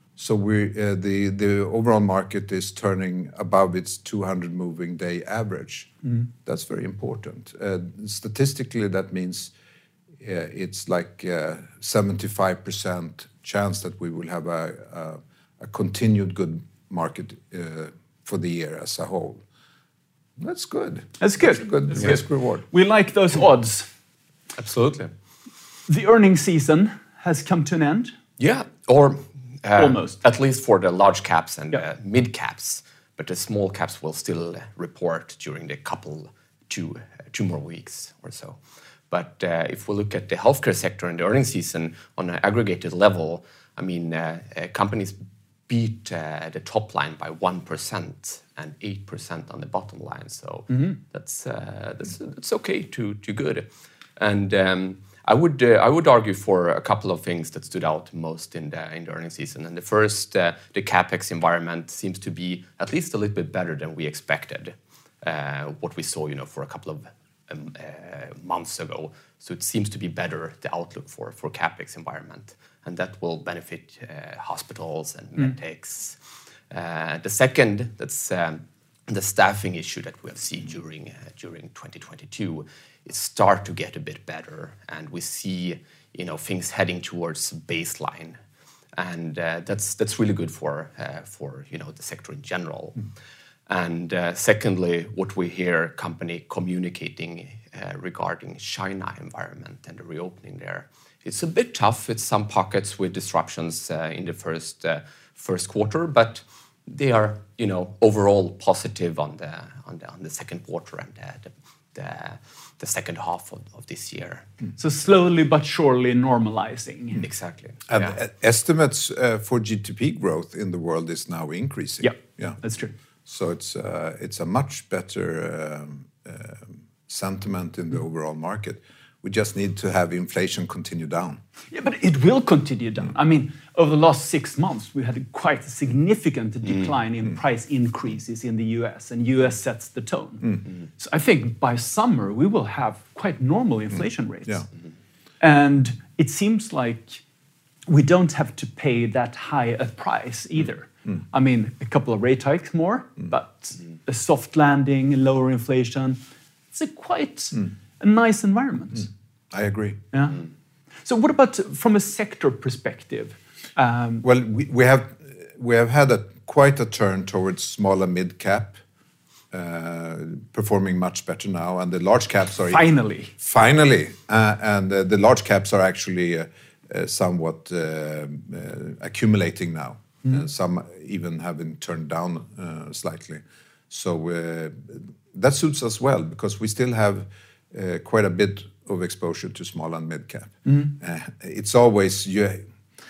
So uh, the overall market is turning above its 200 moving day average. Mm-hmm. That's very important. Uh, statistically, that means uh, it's like 75% chance that we will have a continued good market for the year as a whole. That's good. That's good. That's a good risk-reward. We like those odds. Absolutely. The earnings season has come to an end. Yeah, or Um, Almost. at least for the large caps and mid caps. But the small caps will still report during the couple, two two more weeks or so. But uh, if we look at the healthcare sector in the earnings season on an aggregated level, I mean, uh, uh, companies beat the top line by 1% and 8% on the bottom line. So mm-hmm. that's okay to good. And um, I would uh, I would argue for a couple of things that stood out most in the in the earnings season. And the first, uh, the CapEx environment seems to be at least a little bit better than we expected, uh, what we saw you know, for a couple of um, uh, months ago. So it seems to be better, the outlook for for CapEx environment. And that will benefit hospitals and mm. medtechs. The second, that's um, the staffing issue that we have seen during during 2022, it started to get a bit better. And we see you know things heading towards baseline. And uh, that's that's really good for uh, for you know the sector in general. Mm-hmm. And uh, secondly, what we hear company communicating uh, regarding China environment and the reopening there, it's a bit tough. It's some pockets with disruptions in the first first quarter. But they are you know overall positive on the on the second quarter and the second half of this year. Hmm. So slowly but surely normalizing. Exactly. Estimates uh, for GDP growth in the world is now increasing. Yeah, that's true. So it's uh, it's a much better um, um, sentiment in the hmm. overall market. We just need to have inflation continue down. Yeah, but it will continue down. Mm. I mean, over the last six months, we had a quite a significant mm. decline in mm. price increases in the US, and US sets the tone. So I think by summer, we will have quite normal inflation rates. Yeah. Mm-hmm. And it seems like we don't have to pay that high a price either. I mean, a couple of rate hikes more, but a soft landing, lower inflation. It's a quite a nice environment. I agree. Yeah. So what about from a sector perspective? Um, Well, we, we have we have had a quite a turn towards small and mid cap, uh, performing much better now, and the large caps are finally. finally, uh, and uh, the large caps are actually uh, uh, somewhat uh, uh, accumulating now. Uh, some even having turned down uh, slightly. So uh, that suits us well because we still have uh, quite a bit of exposure to small and mid cap. Uh, it's always you.